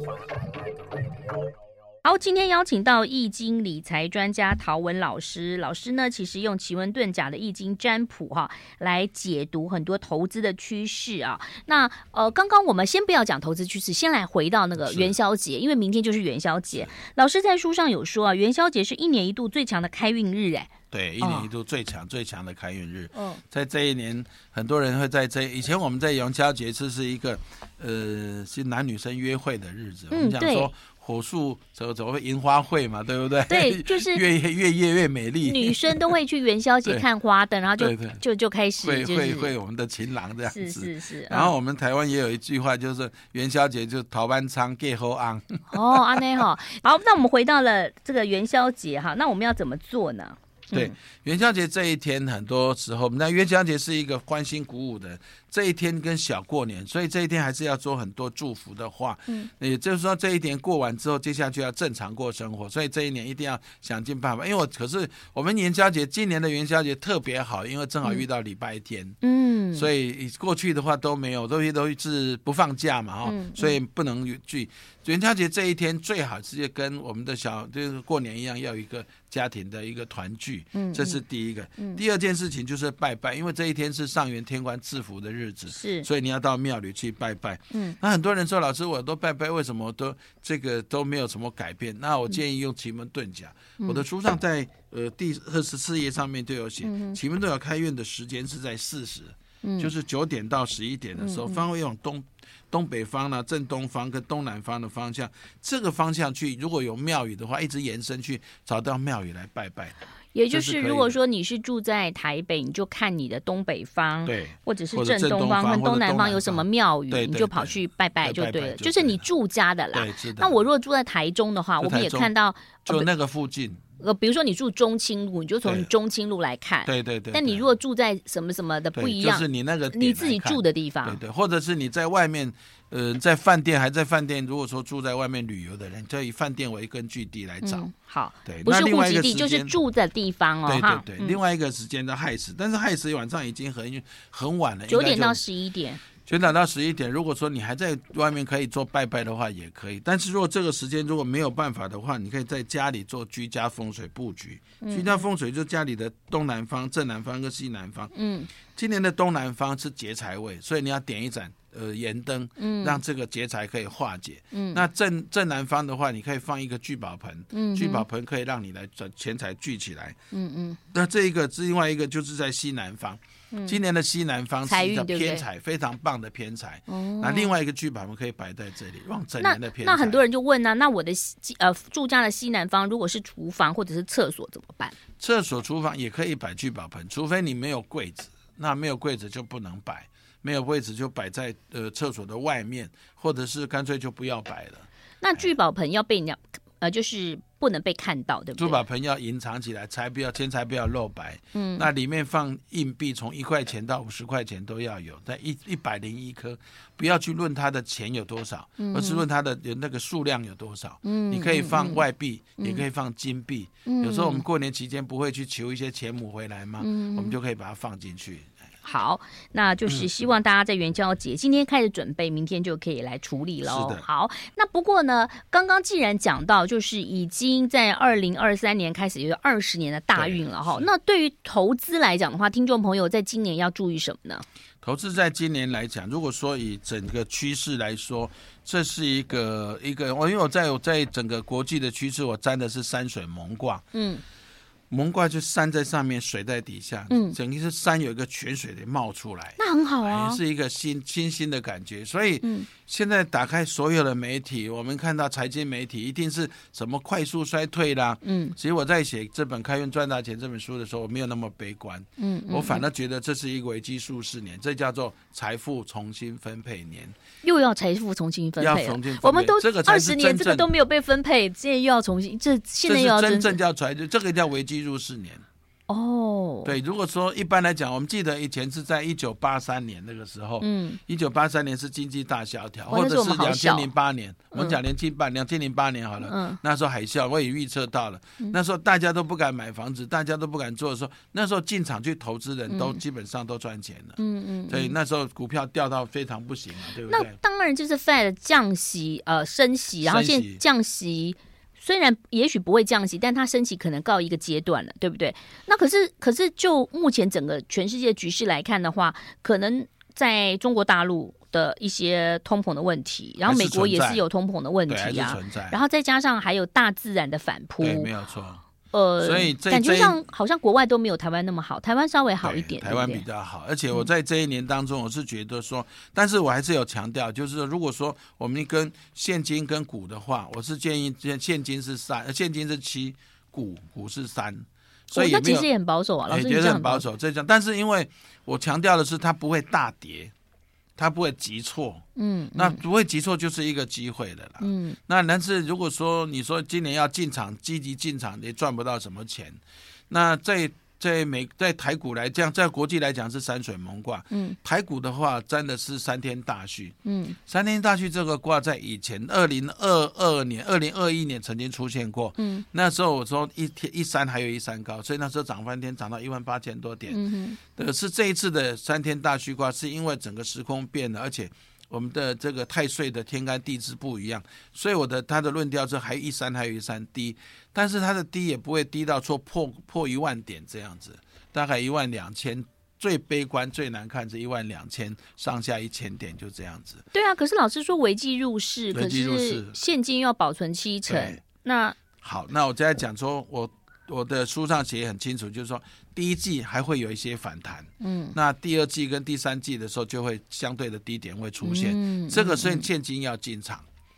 好，今天邀请到易经理财专家陶文老师，老师呢其实用奇门遁甲的易经占卜哈、来解读很多投资的趋势啊。那呃，刚刚我们先不要讲投资趋势，先来回到那个是元宵节，因为明天就是元宵节。老师在书上有说啊，元宵节是一年一度最强的开运日，哎，对，一年一度最强最强的开运日，嗯，在这一年，很多人会在这以前我们在元宵节是是一个，呃，是男女生约会的日子。嗯我们讲对说火树怎怎么会樱花会嘛，对不对？ 对就是越夜越夜越美丽。女生都会去元宵节对看花灯，然后就对对就就开始会就是会会我们的情郎这样是子。是是，嗯然后我们台湾也有一句话，就是元宵节就逃班仓 get 后昂。哦，阿内哈，好，那我们回到了这个元宵节哈，那我们要怎么做呢？对，元宵节这一天，很多时候，那元宵节是一个欢欣鼓舞的这一天，跟小过年，所以这一天还是要做很多祝福的话。嗯，也就是说，这一年过完之后，接下去要正常过生活，所以这一年一定要想尽办法。因为我可是我们元宵节今年的元宵节特别好，因为正好遇到礼拜天。嗯，所以过去的话都没有，都都是不放假嘛，哈、嗯所以不能聚。元宵节这一天最好是跟我们的小，就是过年一样，要有一个家庭的一个团聚，嗯这是第一个。第二件事情就是拜拜，因为这一天是上元天官赐福的日子，是所以你要到庙里去拜拜。嗯，那很多人说，老师，我都拜拜，为什么都这个都没有什么改变？那我建议用奇门遁甲。嗯我的书上在呃第二十四页上面都有写，嗯奇门遁甲开运的时间是在四十、就是九点到十一点的嗯时候，方位往东东北方呢、正东方跟东南方的方向，这个方向去，如果有庙宇的话，一直延伸去找到庙宇来拜拜。也就这是是可以如果的说你是住在台北，你就看你的东北方，对。或者是或者正正东东方方跟或者东南东方南有什方么庙宇，对你对就跑对去拜拜就拜对拜了，就就是对你了住家的啦对，是的那我若住在台中的话，住我们台也中看到，就那个附近，呃，比如说你住中清路，你就从对中清路来看。对对对。但你对如果住在什么什么的不对一样，就是你那个你自己住的的地方对，对，或者是你在外面，呃，在饭店还在饭店，如果说住在外面旅游的人，就以饭店为根据地来找。嗯，好，对，不那是另户外一籍个地，时就是间住的地方哦，对哈，对对，另外一个时间到亥时，但是亥时晚上已经很很晚了，九点到九十一点，点到十一点。如果说你还在外面可以做拜拜的话，也可以。但是如果这个时间如果没有办法的话，你可以在家里做居家风水布局。嗯居家风水就家里的东南方、正南方跟西南方。嗯今年的东南方是劫财位，所以你要点一盏呃盐灯，嗯让这个劫财可以化解。嗯那正正南方的话，你可以放一个聚宝盆，嗯聚宝盆可以让你来转钱财聚起来。嗯那这一个是另外一个，就是在西南方。今年的西南方财是运一个对不对偏财，非常棒的偏财。嗯，那哦。另外一个剧本我们可以摆在这里，让整那年的偏财。那很多人就问呢、那我的西呃住家的西南方如果是厨房或者是厕所怎么办？厕所、厨房也可以摆聚宝盆，除非你没有柜子，那没有柜子就不能摆，没有柜子就摆在呃厕所的外面，或者是干脆就不要摆了。那哎聚宝盆要被人家呃就是不能被看到，对不珠对？宝盆要隐藏起来，财不要钱财不要露白。嗯，那里面放硬币，从一块钱到五十块钱都要有，在一一百零一颗，不要去论它的钱有多少，而是论它的有那个数量有多少。嗯，你可以放外币，也可以放金币。有时候我们过年期间不会去求一些钱母回来吗？我们就可以把它放进去。好，那就是嗯希望大家在元宵节、今天开始准备，明天就可以来处理喽是。的好，那不过呢，刚刚既然讲到，就是已经在二零二三年开始，也就是二十年的大运了哈。对是那对于投资来讲的话，听众朋友在今年要注意什么呢？投资在今年来讲，如果说以整个趋势来说，这是一个一个，我因为我在我在整个国际的趋势，我沾的是山水蒙卦，嗯，蒙卦就山在上面，水在底下，嗯整个是山有一个泉水的冒出来，那很好啊哎，是一个新清新的感觉。所以嗯现在打开所有的媒体，我们看到财经媒体一定是什么快速衰退啦。嗯其实我在写这本《开运赚大钱》这本书的时候，我没有那么悲观，嗯，嗯我反而觉得这是一个危机数十年，这叫做财富重新分配年，又要财富重新分要配了重。新分配。我们都这个才二是十年，真这个正都没有被分配，现在又要重新，这现这在又要是真正叫财，这个叫危机入市年。哦，，对，如果说一般来讲，我们记得以前是在一九八三年那个时候，嗯一九八三年是经济大萧条，哇或那时者候我是们好两小千零八年，我们讲年近半，两千零八年好了，嗯那时候海啸我也预测到了，那时候大家都不敢买房子，大家都不敢做的时候，那时候进场去投资人都基本上都赚钱了，嗯嗯。所以那时候股票掉到非常不行了，对不那对？当然就是 Fed 降息，呃，升息，然后现升息在降息，虽然也许不会降息，但它升息可能告一个阶段了，对不对？那可是，可是就目前整个全世界局势来看的话，可能在中国大陆的一些通膨的问题，然后美国还是也存在是有通膨的问对，还题是啊。存在，然后再加上还有大自然的反扑，对，没有错。呃，所以这感觉这一上好像国外都没有台湾那么好，台湾稍微好一对点，台湾对嗯比不对较好。而且我在这一年当中，我是觉得说，但是我还是有强调，就是说，如果说我们跟现金跟股的话，我是建议现现金是三，呃现金是七，股股是三，所以哦也那没其有实。也很保守啊，老也师你觉这得样很保守，守，这样，但是因为我强调的是，它不会大跌，它不会急挫，嗯那不会急挫就是一个机会了啦。嗯那但是如果说你说今年要进场，积极进场也赚不到什么钱，那在在美在台股来讲，在国际来讲是山水蒙卦，嗯台股的话占的是三天大序，嗯三天大序这个卦在以前二零二二年、二零二一年曾经出现过，嗯那时候我说一天一山还有一山高，所以那时候涨翻天，涨到一万八千多点，嗯哼呃，是这一次的三天大虚卦，是因为整个时空变了，而且我们的这个太岁的天干地支不一样，所以我的他的论调是还有一山还有一山低，但是它的低也不会低到说破破一万点这样子，大概一万两千。最悲观、最难看是一万两千上下一千点，就这样子。对啊，可是老师说违纪入市，可违纪入是市现金要保存七成对，那好，那我再讲说，我我的书上写得很清楚，就是说第一季还会有一些反弹，嗯，那第二季跟第三季的时候就会相对的低点会出现，嗯这个所以现金要进场。